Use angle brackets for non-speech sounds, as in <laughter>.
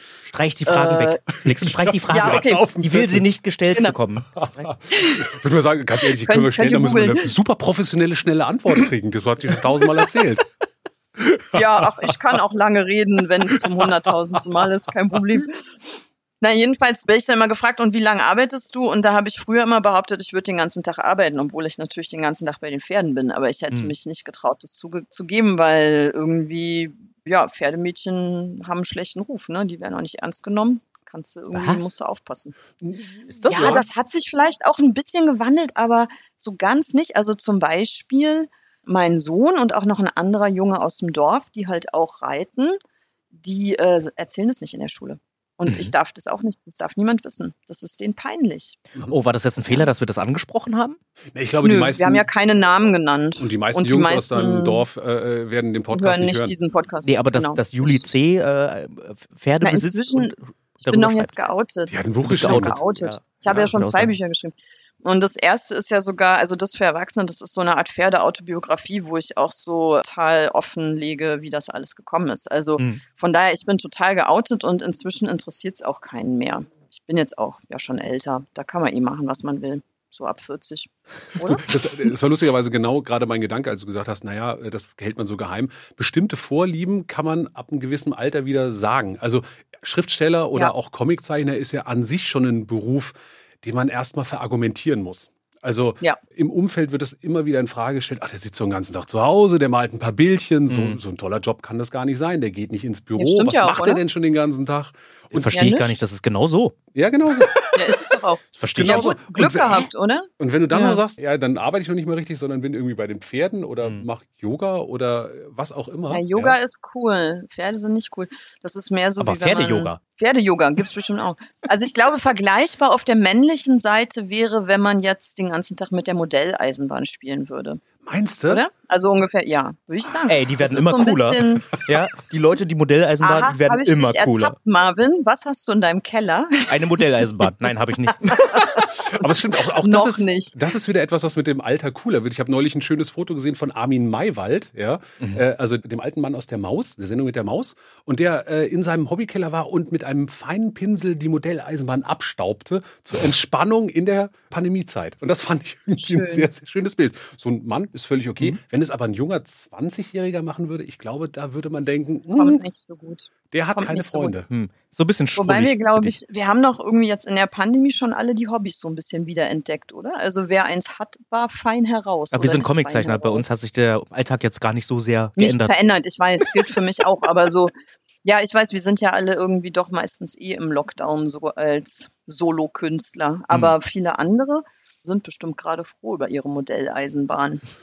Streich die Fragen Äh, weg. Flix, streich die <laughs> Fragen ja, weg. okay. Dem Die will sie nicht gestellt Genau. bekommen. Ich würde mal sagen, ganz ehrlich, die können wir stellen, da müssen wir eine super professionelle, schnelle Antwort kriegen. Das hat dir schon tausendmal erzählt. Ja, ach, ich kann auch lange reden, wenn es zum hunderttausendsten Mal ist, kein Problem. Na, jedenfalls werde ich dann immer gefragt, und wie lange arbeitest du? Und da habe ich früher immer behauptet, ich würde den ganzen Tag arbeiten, obwohl ich natürlich den ganzen Tag bei den Pferden bin. Aber ich hätte Hm. mich nicht getraut, das zu, zu geben, weil irgendwie, ja, Pferdemädchen haben einen schlechten Ruf, ne? Die werden auch nicht ernst genommen. Kannst du irgendwie, Was? musst du aufpassen. Ist das ja, so? das hat sich vielleicht auch ein bisschen gewandelt, aber so ganz nicht. Also zum Beispiel mein Sohn und auch noch ein anderer Junge aus dem Dorf, die halt auch reiten, die äh, erzählen das nicht in der Schule. Und Mhm. ich darf das auch nicht, das darf niemand wissen. Das ist denen peinlich. Oh, war das jetzt ein Fehler, dass wir das angesprochen haben? Nee, Ich glaube, Nö, die meisten, wir haben ja keine Namen genannt. und die meisten und die Jungs aus deinem meisten Dorf äh, werden den Podcast hören nicht nicht hören. diesen Podcast. Nee, aber dass Genau. das Juli C. Äh, Pferde Na, besitzt und Ich bin doch jetzt geoutet. Die hat ein Buch geschrieben. geoutet. geoutet. Ja. Ich habe Ja, ja schon genau zwei. Bücher geschrieben. Und das erste ist ja sogar, also das für Erwachsene, das ist so eine Art Pferdeautobiografie, wo ich auch so total offenlege, wie das alles gekommen ist. Also Hm. von daher, ich bin total geoutet und inzwischen interessiert es auch keinen mehr. Ich bin jetzt auch ja schon älter. Da kann man eh machen, was man will. So ab 40. Oder? <laughs> Das, das war lustigerweise genau gerade mein Gedanke, als du gesagt hast, naja, das hält man so geheim. Bestimmte Vorlieben kann man ab einem gewissen Alter wieder sagen. Also Schriftsteller oder Ja. auch Comiczeichner ist ja an sich schon ein Beruf, den man erstmal verargumentieren muss. Also Ja. im Umfeld wird das immer wieder in Frage gestellt, ach, der sitzt so den ganzen Tag zu Hause, der malt ein paar Bildchen, so, Mhm. so ein toller Job kann das gar nicht sein, der geht nicht ins Büro, was ja auch, macht er oder? denn schon den ganzen Tag? Und verstehe ich Ja, ne? gar nicht, das ist genau so. Ja, genau so. <laughs> Ja, ist doch auch. Verstehe ich Genau auch. so. Ja, gut, Glück Und wenn- gehabt, oder? Und wenn du dann Ja. noch sagst, ja, dann arbeite ich noch nicht mehr richtig, sondern bin irgendwie bei den Pferden oder Mhm. mach Yoga oder was auch immer. Ja, Yoga ist cool. Pferde sind nicht cool. Das ist mehr so Aber wie man- Pferde-Yoga. Pferde-Yoga gibt's bestimmt auch. Also ich glaube, vergleichbar auf der männlichen Seite wäre, wenn man jetzt den ganzen Tag mit der Modelleisenbahn spielen würde. Meinst du? Oder? Also ungefähr, ja, würde ich sagen. Ey, die werden Das immer so ein cooler. <laughs> Ja, die Leute, die Modelleisenbahn, Aha, die werden immer mich cooler. Ertappt, Marvin, was hast du in deinem Keller? <laughs> Eine Modelleisenbahn. Nein, habe ich nicht. <laughs> Aber es stimmt auch, auch das ist, nicht. das ist wieder etwas, was mit dem Alter cooler wird. Ich habe neulich ein schönes Foto gesehen von Armin Maywald, ja, Mhm. äh, also dem alten Mann aus der Maus, der Sendung mit der Maus, und der äh, in seinem Hobbykeller war und mit einem feinen Pinsel die Modelleisenbahn abstaubte zur Entspannung in der Pandemiezeit. Und das fand ich irgendwie ein Schön. sehr, sehr schönes Bild. So ein Mann ist völlig okay. Mhm. Wenn es aber ein junger 20-Jähriger machen würde, ich glaube, da würde man denken, hm, Kommt nicht so gut. der hat kommt keine nicht so. Freunde. Hm. So ein bisschen Wobei wir, glaube ich, wir haben doch irgendwie jetzt in der Pandemie schon alle die Hobbys so ein bisschen wiederentdeckt, oder? Also wer eins hat, war fein heraus. Aber wir sind Comiczeichner. Bei uns hat sich der Alltag jetzt gar nicht so sehr nicht geändert. verändert. Ich weiß, <laughs> gilt für mich auch, aber so, ja, ich weiß, wir sind ja alle irgendwie doch meistens eh im Lockdown so als Solokünstler, aber Hm. viele andere sind bestimmt gerade froh über ihre Modelleisenbahn.